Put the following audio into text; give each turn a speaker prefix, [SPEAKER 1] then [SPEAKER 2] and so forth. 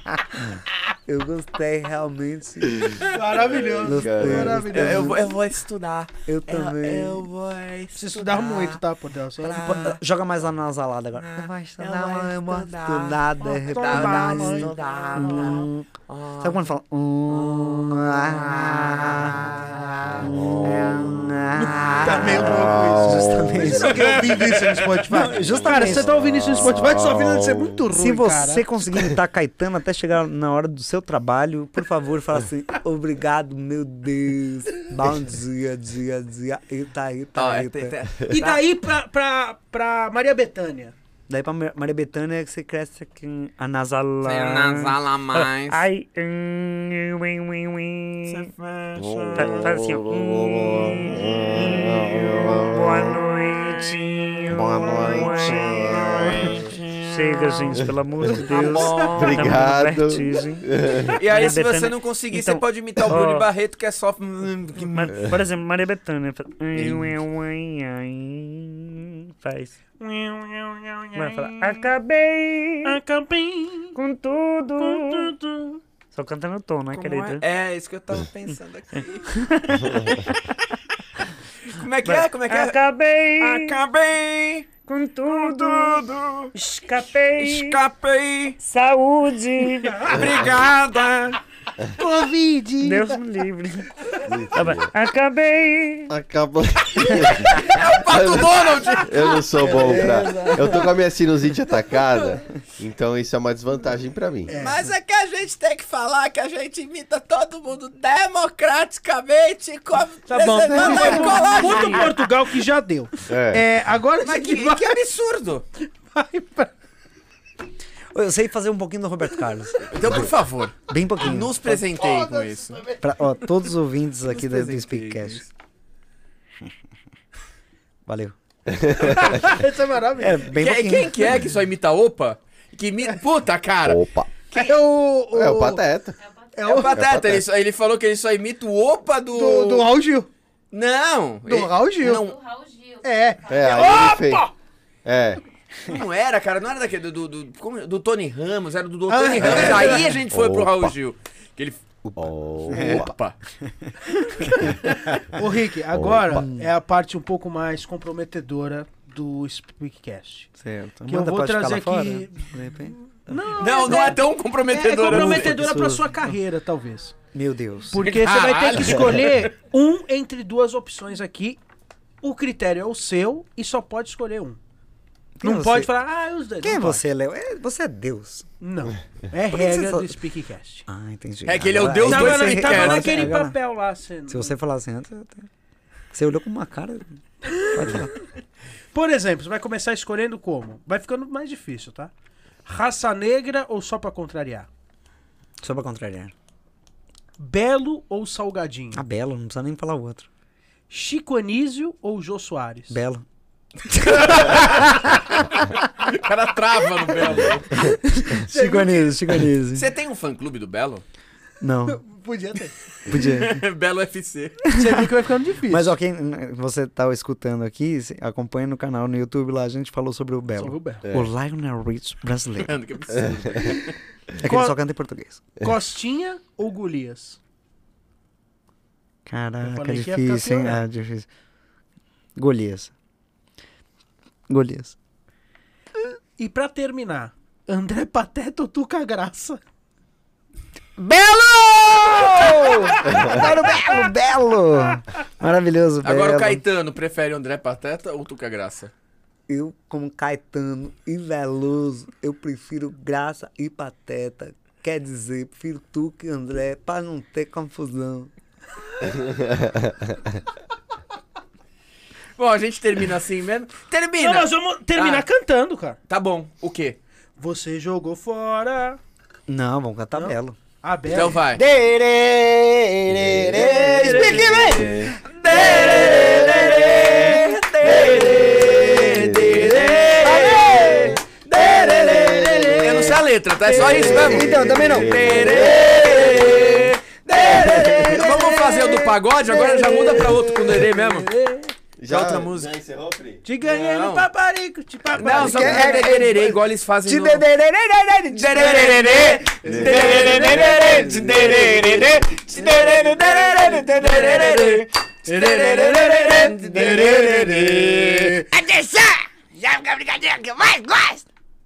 [SPEAKER 1] Eu gostei realmente.
[SPEAKER 2] Maravilhoso.
[SPEAKER 1] Gostei.
[SPEAKER 2] Maravilhoso.
[SPEAKER 3] Eu, eu vou, eu vou estudar.
[SPEAKER 1] Eu também.
[SPEAKER 3] Eu, eu vou estudar.
[SPEAKER 2] Precisa estudar muito, tá, Podel? Só
[SPEAKER 1] Pô, Joga mais a nasalada agora. Eu vou estudar,
[SPEAKER 3] vou
[SPEAKER 1] eu vou
[SPEAKER 3] estudar.
[SPEAKER 1] estudar, de
[SPEAKER 2] Vou
[SPEAKER 1] repente.
[SPEAKER 2] estudar,
[SPEAKER 1] mas-
[SPEAKER 2] vou
[SPEAKER 3] estudar.
[SPEAKER 1] Hum. Sabe quando fala? Hum, ah, ah,
[SPEAKER 2] Tá meio louco isso.
[SPEAKER 1] Justamente.
[SPEAKER 2] Você não quer ouvir isso no Spotify?
[SPEAKER 1] justamente.
[SPEAKER 2] Cara, você tá ouvindo isso no Spotify, que sua vida deve ser muito ruim,
[SPEAKER 1] Se você
[SPEAKER 2] cara.
[SPEAKER 1] conseguir imitar Caetano até chegar na hora do seu trabalho, por favor, fala assim: obrigado, meu Deus. Bom dia, dia, dia. Eita,
[SPEAKER 3] Ó,
[SPEAKER 1] eita,
[SPEAKER 3] é, tem-
[SPEAKER 1] eita.
[SPEAKER 3] tem-
[SPEAKER 2] E daí pra, pra, pra Maria Bethânia?
[SPEAKER 1] Daí pra Mar- Maria Bethânia é que você cresce aqui a nasala.
[SPEAKER 3] tem nasala mais.
[SPEAKER 1] Ai, hum, ui, ui, ui. Fa- Faz assim, ó. Boa noite.
[SPEAKER 4] Boa noite.
[SPEAKER 1] Chega, gente, pelo amor de Deus.
[SPEAKER 3] bom.
[SPEAKER 1] Tá me dando
[SPEAKER 4] Obrigado.
[SPEAKER 1] vertigem.
[SPEAKER 3] E aí,
[SPEAKER 1] Maria
[SPEAKER 3] se você
[SPEAKER 1] Bethânia-
[SPEAKER 3] não conseguir, você
[SPEAKER 1] Então,
[SPEAKER 3] pode imitar o
[SPEAKER 1] ó.
[SPEAKER 3] Bruno Barreto, que é só.
[SPEAKER 1] Mar- Por exemplo, Maria Bethânia faz. Faz. Vai falar. Acabei com tudo. Só canta no tom, né, querida?
[SPEAKER 3] É, isso que eu tava pensando aqui. Como é que é? Como é que é?
[SPEAKER 1] Acabei
[SPEAKER 3] Acabei
[SPEAKER 1] com tudo.
[SPEAKER 3] tudo,
[SPEAKER 1] Escapei.
[SPEAKER 3] escapei,
[SPEAKER 1] Saúde.
[SPEAKER 3] obrigada.
[SPEAKER 2] Covid!
[SPEAKER 1] Deus me livre. Tá bom. Acabei.
[SPEAKER 4] Acabou.
[SPEAKER 3] Pato Donald!
[SPEAKER 4] Eu não sou bom pra. Eu tô com a minha sinusite atacada, então isso é uma desvantagem pra mim.
[SPEAKER 3] Mas é que a gente tem que falar que a gente imita todo mundo democraticamente, como
[SPEAKER 2] Tá bom.
[SPEAKER 3] preservando a colagem.
[SPEAKER 2] Conta o Portugal que já deu.
[SPEAKER 4] É.
[SPEAKER 2] É, agora a
[SPEAKER 3] Mas
[SPEAKER 2] gente
[SPEAKER 3] que,
[SPEAKER 2] vai-
[SPEAKER 3] que absurdo!
[SPEAKER 2] vai pra...
[SPEAKER 1] Eu sei fazer um pouquinho do Roberto Carlos.
[SPEAKER 3] Então, por favor,
[SPEAKER 1] Bem pouquinho.
[SPEAKER 3] nos presenteie com isso.
[SPEAKER 1] Pra, ó, todos os ouvintes aqui do, do
[SPEAKER 3] presenteie com
[SPEAKER 1] Speakcast.
[SPEAKER 3] isso.
[SPEAKER 1] Valeu.
[SPEAKER 2] Isso é maravilhoso.
[SPEAKER 1] É, bem
[SPEAKER 3] Quem,
[SPEAKER 1] pouquinho.
[SPEAKER 3] quem que é que só imita opa? Que imita... Puta, cara!
[SPEAKER 4] Opa.
[SPEAKER 2] É o,
[SPEAKER 4] É o Pateta.
[SPEAKER 3] É o Pateta, Ele, só- ele falou que ele só imita o opa do.
[SPEAKER 2] do, do Raul Gil.
[SPEAKER 3] Não!
[SPEAKER 2] Do
[SPEAKER 3] ele-
[SPEAKER 2] Raul Gil.
[SPEAKER 3] Não,
[SPEAKER 5] Raul Gil.
[SPEAKER 2] É.
[SPEAKER 4] É, aí ele fez. É.
[SPEAKER 3] não era, cara, não era daquele. Do, do, do- como- é? do Tony Ramos, era do, do
[SPEAKER 2] Ah,
[SPEAKER 3] Tony
[SPEAKER 2] é.
[SPEAKER 3] Ramos. Aí a gente foi pro
[SPEAKER 4] Opa.
[SPEAKER 3] Raul Gil. Que ele.
[SPEAKER 1] É.
[SPEAKER 4] Opa.
[SPEAKER 3] Opa!
[SPEAKER 2] Ô, Rick, agora é a parte um pouco mais comprometedora do Speakcast.
[SPEAKER 1] Certo.
[SPEAKER 2] Que eu
[SPEAKER 1] Manda
[SPEAKER 2] vou
[SPEAKER 1] pra
[SPEAKER 2] trazer
[SPEAKER 1] escala
[SPEAKER 2] aqui-
[SPEAKER 1] fora, de repente.
[SPEAKER 2] Não,
[SPEAKER 3] Não, não é tão né?
[SPEAKER 2] é
[SPEAKER 3] comprometedora.
[SPEAKER 2] comprometedora
[SPEAKER 1] não.
[SPEAKER 2] pra sua carreira, talvez.
[SPEAKER 1] Meu Deus.
[SPEAKER 2] Porque você vai ter
[SPEAKER 3] Caralho.
[SPEAKER 2] que escolher um entre duas opções aqui. O critério é o seu e só pode escolher um.
[SPEAKER 1] Quem
[SPEAKER 2] não
[SPEAKER 1] você-
[SPEAKER 2] pode falar, ah, os dois.
[SPEAKER 1] Quem é
[SPEAKER 2] não pode.
[SPEAKER 1] você, Léo? É, você é Deus.
[SPEAKER 2] Não. É
[SPEAKER 1] Por que que
[SPEAKER 2] regra
[SPEAKER 1] você só-
[SPEAKER 2] do Speakcast.
[SPEAKER 1] Ah, entendi.
[SPEAKER 3] É que ele é o
[SPEAKER 1] Agora-
[SPEAKER 3] Deus Os
[SPEAKER 2] tava
[SPEAKER 3] dois
[SPEAKER 2] na-
[SPEAKER 3] sem
[SPEAKER 2] tava
[SPEAKER 3] regra,
[SPEAKER 2] naquele
[SPEAKER 1] agora-
[SPEAKER 2] papel lá. Você
[SPEAKER 1] Se você falar assim, antes, eu tenho- você olhou com uma cara. Pode falar.
[SPEAKER 2] Por exemplo, você vai começar escolhendo como? Vai ficando mais difícil, tá? Raça negra ou só pra contrariar?
[SPEAKER 1] Só pra contrariar.
[SPEAKER 2] Belo ou salgadinho?
[SPEAKER 1] Ah, Belo, não precisa nem falar o outro.
[SPEAKER 2] Chico Anísio ou Jô Soares?
[SPEAKER 1] Belo.
[SPEAKER 3] O cara trava no Belo.
[SPEAKER 1] Chico Anísio, Chico Anísio.
[SPEAKER 3] Você tem um fã-clube do Belo?
[SPEAKER 1] Não,
[SPEAKER 2] Podia ter.
[SPEAKER 1] podia.
[SPEAKER 3] Belo FC.
[SPEAKER 2] Você viu que vai ficando difícil.
[SPEAKER 1] Mas, ó, quem você tá escutando aqui, se- acompanha no canal no YouTube lá, a gente falou sobre o Belo. É.
[SPEAKER 2] Sobre o Belo.
[SPEAKER 1] O Lionel Rich brasileiro.
[SPEAKER 3] Mano, que absurdo.
[SPEAKER 1] É que
[SPEAKER 2] Qual-
[SPEAKER 1] ele só canta em português.
[SPEAKER 2] Costinha ou Golias?
[SPEAKER 1] Caraca, é
[SPEAKER 2] falei que ia ficar
[SPEAKER 1] difícil, hein?
[SPEAKER 2] pior, né?
[SPEAKER 1] Ah, difícil. Golias. Golias.
[SPEAKER 2] E pra terminar, André Pateta ou Tuca Graça?
[SPEAKER 1] Belo! Adoro Belo, Belo! Maravilhoso, Belo.
[SPEAKER 3] Agora o Caetano prefere o André Pateta ou Tuca Graça?
[SPEAKER 1] Eu, como Caetano e Veloso, eu prefiro Graça e Pateta. Quer dizer, prefiro Tuca e André, pra não ter confusão.
[SPEAKER 3] Bom, a gente termina assim mesmo. Termina!
[SPEAKER 2] É, Não, nós vamos terminar
[SPEAKER 3] Ah.
[SPEAKER 2] cantando, cara.
[SPEAKER 3] Tá bom, o quê?
[SPEAKER 2] Você jogou fora.
[SPEAKER 1] Não, vamos cantar Belo.
[SPEAKER 2] A Bela.
[SPEAKER 3] Então vai. Eu não sei a letra, tá? É só isso mesmo.
[SPEAKER 1] Então, também não.
[SPEAKER 3] Vamos fazer o do pagode, agora já muda pra outro com o Derê mesmo.
[SPEAKER 4] Já
[SPEAKER 3] outra música.
[SPEAKER 4] Já encerrou, Pri?
[SPEAKER 2] Te ganhei
[SPEAKER 3] Não.
[SPEAKER 2] no paparico, te paparico.
[SPEAKER 3] Não, só
[SPEAKER 1] É, é, é,
[SPEAKER 3] dererê, igual eles fazem no...
[SPEAKER 6] Atenção! Sabe a brincadeira que eu mais gosto?